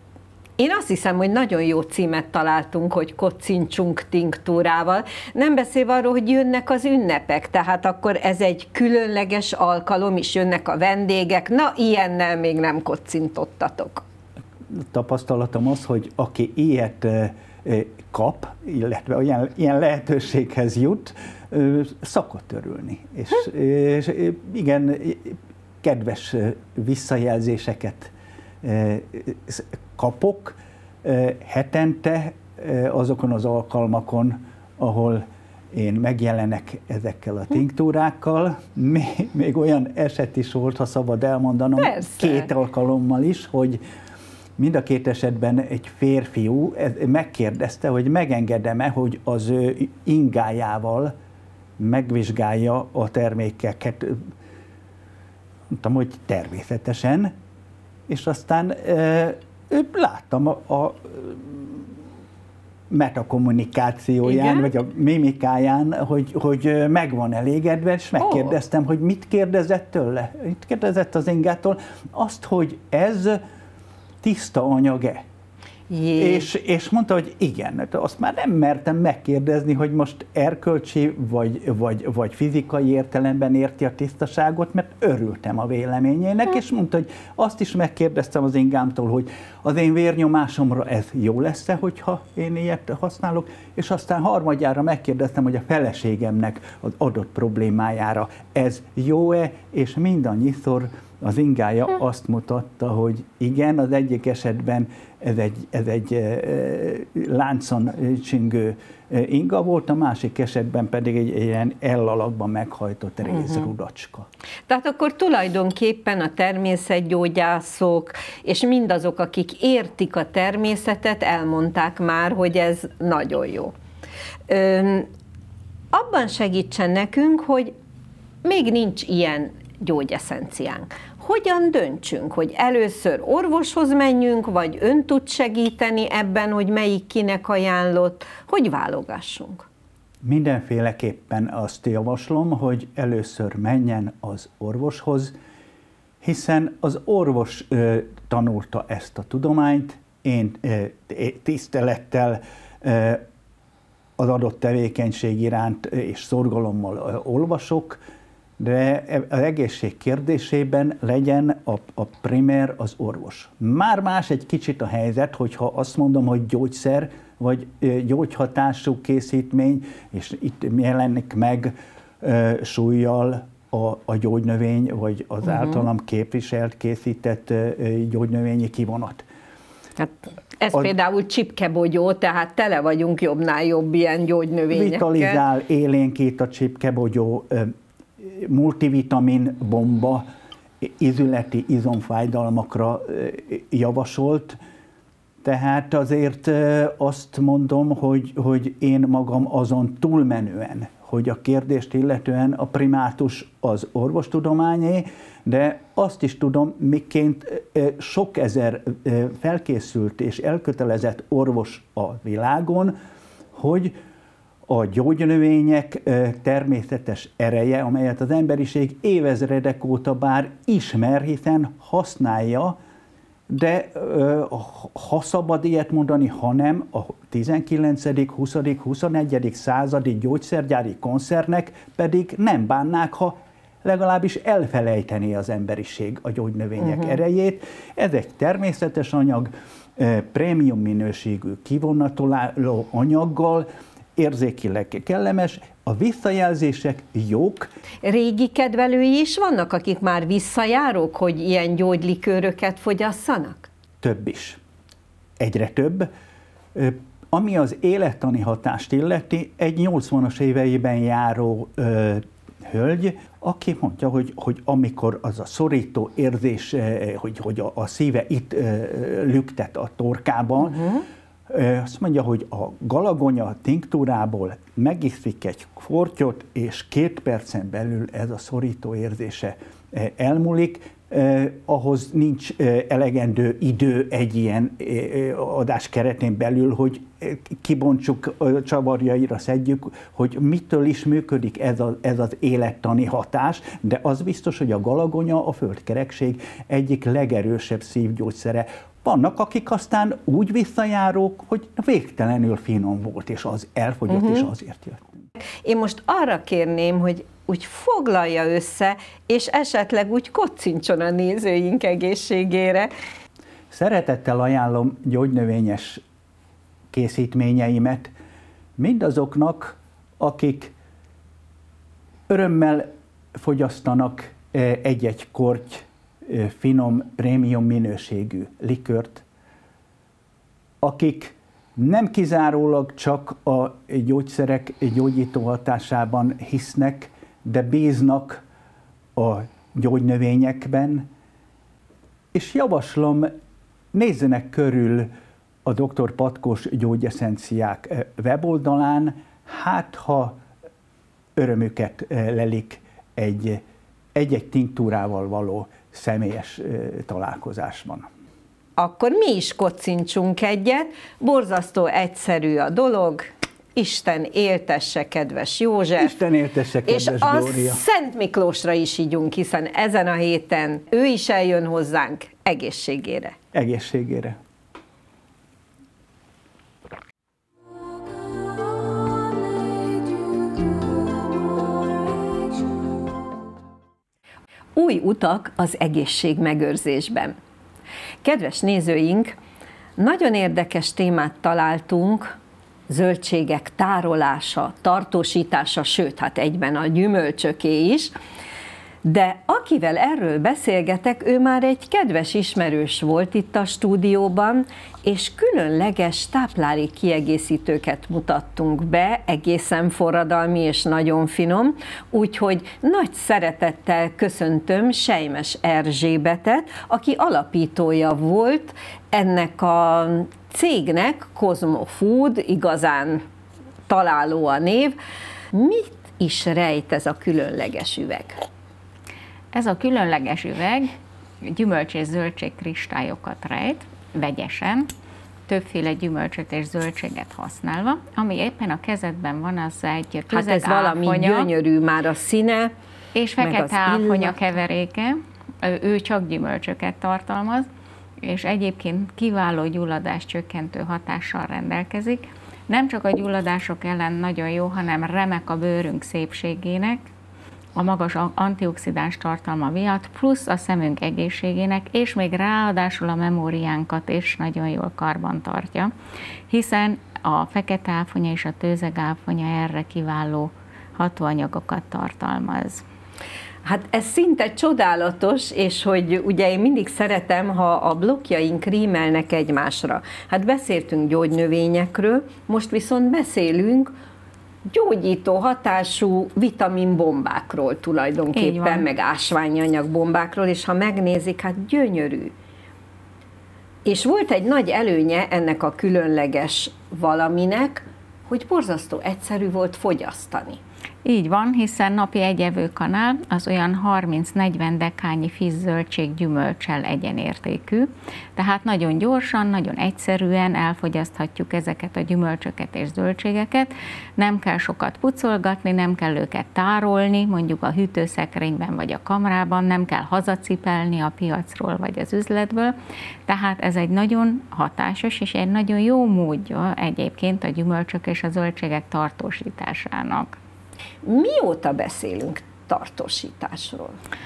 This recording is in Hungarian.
én azt hiszem, hogy nagyon jó címet találtunk, hogy kocincsunk tinktúrával. Nem beszélve arról, hogy jönnek az ünnepek, tehát akkor ez egy különleges alkalom, is jönnek a vendégek. Na, ilyennel még nem kocintottatok. Tapasztalatom az, hogy aki ilyet kap, illetve olyan, ilyen lehetőséghez jut, szokott örülni. És, és igen, kedves visszajelzéseket kapok hetente azokon az alkalmakon, ahol én megjelenek ezekkel a tinktúrákkal. Még, még olyan eset is volt, ha szabad elmondanom, Persze. két alkalommal is, hogy mind a két esetben egy férfiú megkérdezte, hogy megengedem-e, hogy az ő ingájával megvizsgálja a termékeket. Mondtam, hogy természetesen, és aztán láttam a, a metakommunikációján, Igen? vagy a mimikáján, hogy, hogy meg van elégedve, és megkérdeztem, oh. hogy mit kérdezett tőle. Mit kérdezett az ingától? Azt, hogy ez tiszta anyag-e. És, és mondta, hogy igen, azt már nem mertem megkérdezni, hogy most erkölcsi vagy, vagy, vagy fizikai értelemben érti a tisztaságot, mert örültem a véleményének, hm. és mondta, hogy azt is megkérdeztem az ingámtól, hogy az én vérnyomásomra ez jó lesz-e, hogyha én ilyet használok, és aztán harmadjára megkérdeztem, hogy a feleségemnek az adott problémájára ez jó-e, és mindannyiszor az ingája azt mutatta, hogy igen, az egyik esetben ez egy, ez egy láncon csingő inga volt, a másik esetben pedig egy ilyen ellalakban meghajtott mhm. rézrudacska. Uh-huh. Tehát akkor tulajdonképpen a természetgyógyászok és mindazok, akik értik a természetet, elmondták már, hogy ez nagyon jó. Üm, abban segítsen nekünk, hogy még nincs ilyen gyógyeszenciánk hogyan döntsünk, hogy először orvoshoz menjünk, vagy ön tud segíteni ebben, hogy melyik kinek ajánlott, hogy válogassunk? mindenféleképpen azt javaslom, hogy először menjen az orvoshoz, hiszen az orvos ö, tanulta ezt a tudományt, én ö, tisztelettel ö, az adott tevékenység iránt és szorgalommal olvasok, de e, az egészség kérdésében legyen a, a primer az orvos. Már más egy kicsit a helyzet, hogyha azt mondom, hogy gyógyszer, vagy gyógyhatású készítmény, és itt jelenik meg uh, súlyjal a, a gyógynövény, vagy az uh-huh. általam képviselt, készített uh, gyógynövényi kivonat. Hát ez a, például csipkebogyó, tehát tele vagyunk jobbnál jobb ilyen gyógynövényekkel. Vitalizál, élénkít a csipkebogyó, multivitamin bomba, izületi izomfájdalmakra javasolt, tehát azért azt mondom, hogy, hogy én magam azon túlmenően, hogy a kérdést illetően a primátus az orvostudományé, de azt is tudom, miként sok ezer felkészült és elkötelezett orvos a világon, hogy a gyógynövények természetes ereje, amelyet az emberiség évezredek óta bár ismer, hiszen használja, de ha szabad ilyet mondani, hanem a 19., 20., 21. századi gyógyszergyári koncernek pedig nem bánnák, ha legalábbis elfelejteni az emberiség a gyógynövények uh-huh. erejét. Ez egy természetes anyag, prémium minőségű kivonatoló anyaggal, érzékileg kellemes, a visszajelzések jók. Régi kedvelői is vannak, akik már visszajárók, hogy ilyen gyógylikőröket fogyasszanak? Több is. Egyre több. Ami az élettani hatást illeti, egy 80-as éveiben járó ö, hölgy, aki mondja, hogy, hogy amikor az a szorító érzés, hogy, hogy a, a szíve itt ö, lüktet a torkában, uh-huh azt mondja, hogy a galagonya tinktúrából megiszik egy fortyot, és két percen belül ez a szorító érzése elmúlik, eh, ahhoz nincs eh, elegendő idő egy ilyen eh, adás keretén belül, hogy kibontsuk, csavarjaira szedjük, hogy mitől is működik ez, a, ez az élettani hatás, de az biztos, hogy a galagonya a földkerekség egyik legerősebb szívgyógyszere. Vannak, akik aztán úgy visszajárók, hogy végtelenül finom volt, és az elfogyott, uh-huh. és mhm. azért jött. Én most arra kérném, hogy úgy foglalja össze, és esetleg úgy kocincson a nézőink egészségére. Szeretettel ajánlom gyógynövényes készítményeimet mindazoknak, akik örömmel fogyasztanak eh, egy-egy korty finom, prémium minőségű likört, akik nem kizárólag csak a gyógyszerek gyógyító hatásában hisznek, de bíznak a gyógynövényekben, és javaslom, nézzenek körül a dr. Patkos gyógyeszenciák weboldalán, hát ha örömüket lelik egy egy-egy tinktúrával való személyes találkozásban. Akkor mi is kocincsunk egyet, borzasztó egyszerű a dolog, Isten éltesse, kedves József. Isten éltesse, kedves És a Szent Miklósra is ígyunk, hiszen ezen a héten ő is eljön hozzánk egészségére. Egészségére. Új utak az egészség megőrzésben. Kedves nézőink, nagyon érdekes témát találtunk, zöldségek tárolása, tartósítása, sőt, hát egyben a gyümölcsöké is, de akivel erről beszélgetek, ő már egy kedves ismerős volt itt a stúdióban, és különleges táplálék kiegészítőket mutattunk be, egészen forradalmi és nagyon finom, úgyhogy nagy szeretettel köszöntöm Sejmes Erzsébetet, aki alapítója volt ennek a cégnek, Cosmo Food, igazán találó a név. Mit is rejt ez a különleges üveg? Ez a különleges üveg gyümölcs és zöldség kristályokat rejt, vegyesen, többféle gyümölcsöt és zöldséget használva. Ami éppen a kezedben van, az egy Hát ez valami áfonya, gyönyörű már a színe. és fekete illata. keveréke. Ő csak gyümölcsöket tartalmaz, és egyébként kiváló gyulladás csökkentő hatással rendelkezik. Nem csak a gyulladások ellen nagyon jó, hanem remek a bőrünk szépségének, a magas antioxidáns tartalma miatt, plusz a szemünk egészségének, és még ráadásul a memóriánkat is nagyon jól karban tartja, hiszen a fekete áfonya és a tőzeg áfonya erre kiváló hatóanyagokat tartalmaz. Hát ez szinte csodálatos, és hogy ugye én mindig szeretem, ha a blokkjaink rímelnek egymásra. Hát beszéltünk gyógynövényekről, most viszont beszélünk gyógyító hatású vitaminbombákról tulajdonképpen, meg ásványanyagbombákról, és ha megnézik, hát gyönyörű. És volt egy nagy előnye ennek a különleges valaminek, hogy borzasztó egyszerű volt fogyasztani. Így van, hiszen napi egy evőkanál az olyan 30-40 dekányi fiszzöldség gyümölcsel egyenértékű, tehát nagyon gyorsan, nagyon egyszerűen elfogyaszthatjuk ezeket a gyümölcsöket és zöldségeket, nem kell sokat pucolgatni, nem kell őket tárolni, mondjuk a hűtőszekrényben vagy a kamrában, nem kell hazacipelni a piacról vagy az üzletből, tehát ez egy nagyon hatásos és egy nagyon jó módja egyébként a gyümölcsök és a zöldségek tartósításának. Mióta beszélünk tartósításról?